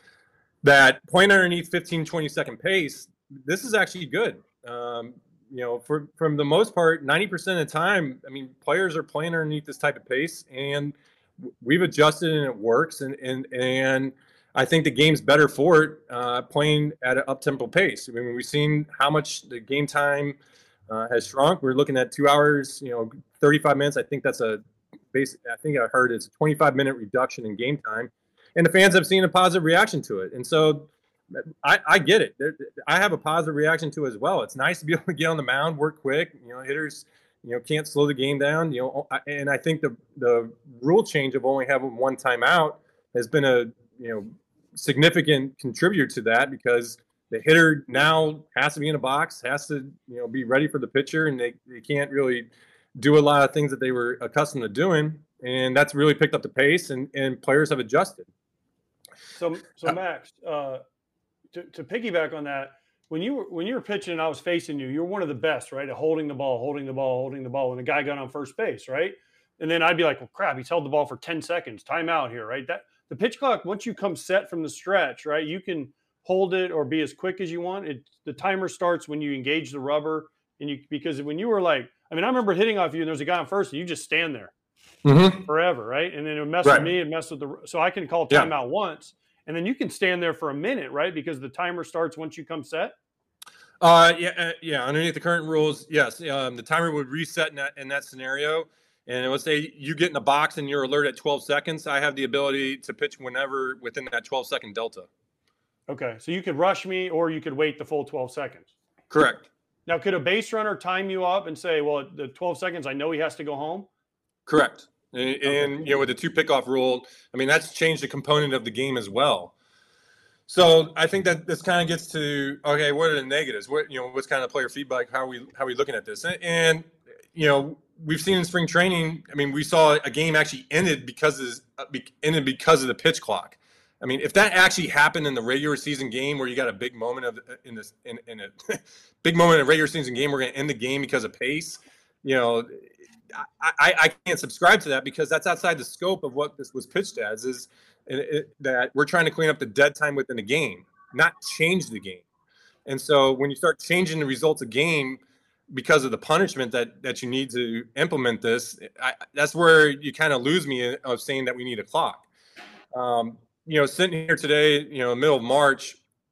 That playing underneath 15 20 second pace this is actually good. Um, you know for from the most part 90% of the time i mean players are playing underneath this type of pace and we've adjusted and it works and and and I think the game's better for it uh, playing at an up tempo pace. I mean, we've seen how much the game time uh, has shrunk. We're looking at two hours, you know, 35 minutes. I think that's a base. I think I heard it's a 25 minute reduction in game time, and the fans have seen a positive reaction to it. And so, I, I get it. I have a positive reaction to it as well. It's nice to be able to get on the mound, work quick. You know, hitters, you know, can't slow the game down. You know, and I think the the rule change of only having one timeout has been a you know significant contributor to that because the hitter now has to be in a box, has to you know be ready for the pitcher, and they, they can't really do a lot of things that they were accustomed to doing, and that's really picked up the pace, and and players have adjusted. So so Max, uh, to to piggyback on that, when you were when you were pitching and I was facing you, you're one of the best, right? At holding the ball, holding the ball, holding the ball, and the guy got on first base, right? And then I'd be like, well, crap, he's held the ball for 10 seconds, timeout here, right? That the pitch clock once you come set from the stretch right you can hold it or be as quick as you want it the timer starts when you engage the rubber and you because when you were like i mean i remember hitting off you and there's a guy on first and you just stand there mm-hmm. forever right and then it would mess right. with me and mess with the so i can call timeout yeah. once and then you can stand there for a minute right because the timer starts once you come set uh yeah uh, yeah underneath the current rules yes um, the timer would reset in that in that scenario and let's say you get in the box and you're alert at 12 seconds. I have the ability to pitch whenever within that 12 second delta. Okay. So you could rush me or you could wait the full 12 seconds. Correct. Now, could a base runner time you up and say, well, the 12 seconds, I know he has to go home? Correct. And, okay. and you know, with the two pickoff rule, I mean, that's changed the component of the game as well. So I think that this kind of gets to okay, what are the negatives? What you know, what's kind of player feedback? How are we how are we looking at this? And, and you know, we've seen in spring training. I mean, we saw a game actually ended because of uh, ended because of the pitch clock. I mean, if that actually happened in the regular season game where you got a big moment of uh, in this in, in a big moment in a regular season game, we're going to end the game because of pace. You know, I, I can't subscribe to that because that's outside the scope of what this was pitched as. Is it, that we're trying to clean up the dead time within the game, not change the game. And so when you start changing the results of game because of the punishment that that you need to implement this, I, that's where you kind of lose me of saying that we need a clock. Um, you know, sitting here today, you know, middle of March,